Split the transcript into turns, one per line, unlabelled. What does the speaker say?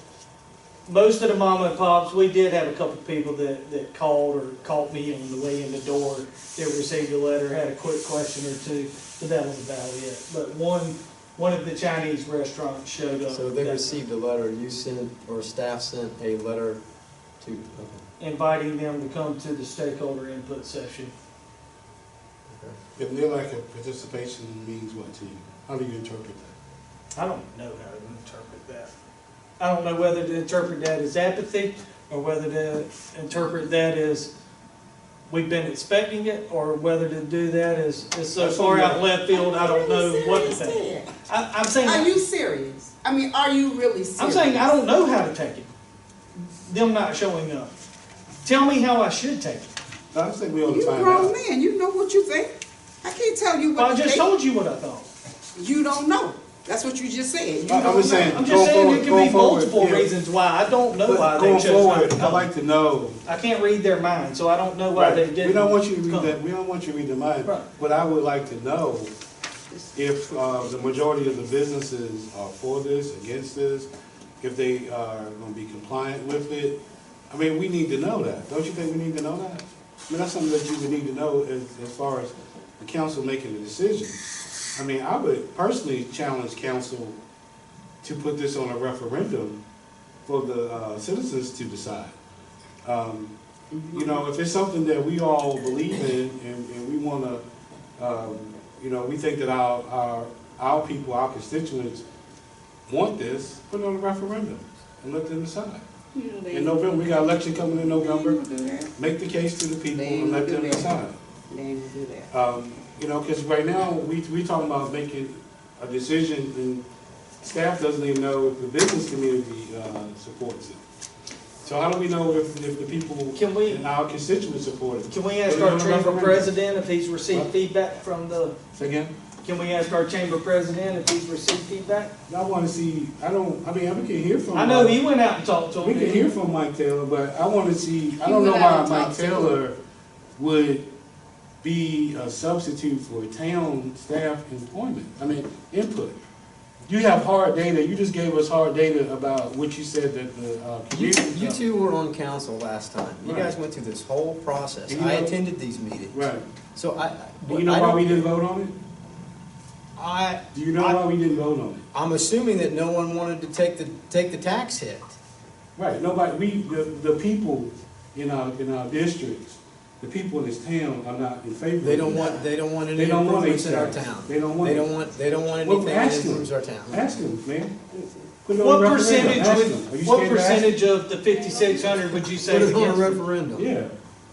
most of the mama and pops, we did have a couple people that, that called or caught me on the way in the door that received a letter, had a quick question or two, but that was about it. But one, one of the Chinese restaurants showed up.
So they
that-
received a letter, you sent, or staff sent a letter to, okay,
Inviting them to come to the stakeholder input session.
okay.
If they're like a participation means what to you? How do you interpret that?
I don't know how to interpret that. I don't know whether to interpret that as apathy or whether to interpret that as we've been expecting it or whether to do that as it's so far out left field, I don't know what to think. I, I'm
Are
saying,
you serious? I mean, are you really serious?
I'm saying I don't know how to take it. Them not showing up. Tell me how I should take it.
I think we on
You
time
grown
out.
man, you know what you think. I can't tell you
Well, I
what you
just
think.
told you what I thought.
You don't know. That's what you just said. You
I- Uh, I'm
don't
just
know.
saying-
I'm
Going
just saying
forward-
there can
going
be
forward,
multiple
yeah.
reasons why. I don't know why
But
they
Going
chose not
forward,
to
I'd
come.
like to know.
I can't read their mind, so I don't know why
Right.
they didn't
We don't want you to read
come.
that, we don't want you to read the mind.
Right.
But I would like to know if uh, the majority of the businesses are for this, against this, if they are gonna be compliant with it. I mean, we need to know that. Don't you think we need to know that? I mean, that's something that you would need to know as, as far as the council making a decision. I mean, I would personally challenge council to put this on a referendum for the uh, citizens to decide. Um,
Mm-hmm.
you know, if it's something that we all believe in and, and we wanna, um, you know, we think that our, our, our people, our constituents want this, put it on a referendum and let them decide.
You know, they-
In November, we got election coming in
they ain't
November,
gonna do that.
make the case to the people
They
and let
do
them
that.
decide.
They ain't gonna do that.
Um, you know, cause right now, we, we talking about making a decision and staff doesn't even know if the business community, uh, supports it. So how do we know if, if the people
Can we-
and our constituents support it?
Can we ask
Put it on
our
a
chamber
referendum.
president if he's received feedback from the,
Say again?
can we ask our chamber president if he's received feedback?
I wanna see, I don't, I mean, we can hear from.
I know
Mike-
he went out and talked to him.
We can hear from Mike Taylor, but I wanna see, I
He
don't know
went out
why Mike
and talked to
Taylor would be a substitute for town staff employment, I mean, input. You have hard data, you just gave us hard data about what you said that the, uh.
You,
community-
you two were on council last time, you guys
Right.
went through this whole process,
Do you
I
know-
attended these meetings,
Right,
so I. I-
do you know
I
why
don't-
we didn't vote on it?
I,
Do you know
I-
why we didn't vote on it?
I'm assuming that no one wanted to take the, take the tax hit.
Right, nobody, we, the, the people in our, in our districts, the people in this town are not in favor of
They don't
this.
want, they don't want any
They don't want
improvements in our
any tax.
town.
They don't want
They
it.
don't want, they don't want
Well,
anything that
ask them.
improves our town.
Ask them, man. Put it on
What
referendum.
percentage,
Ask
would-
them. Are
what
you scared to ask them?
percentage of the fifty-six hundred would you say
Put
is
it on a
against? it?
referendum.
Yeah,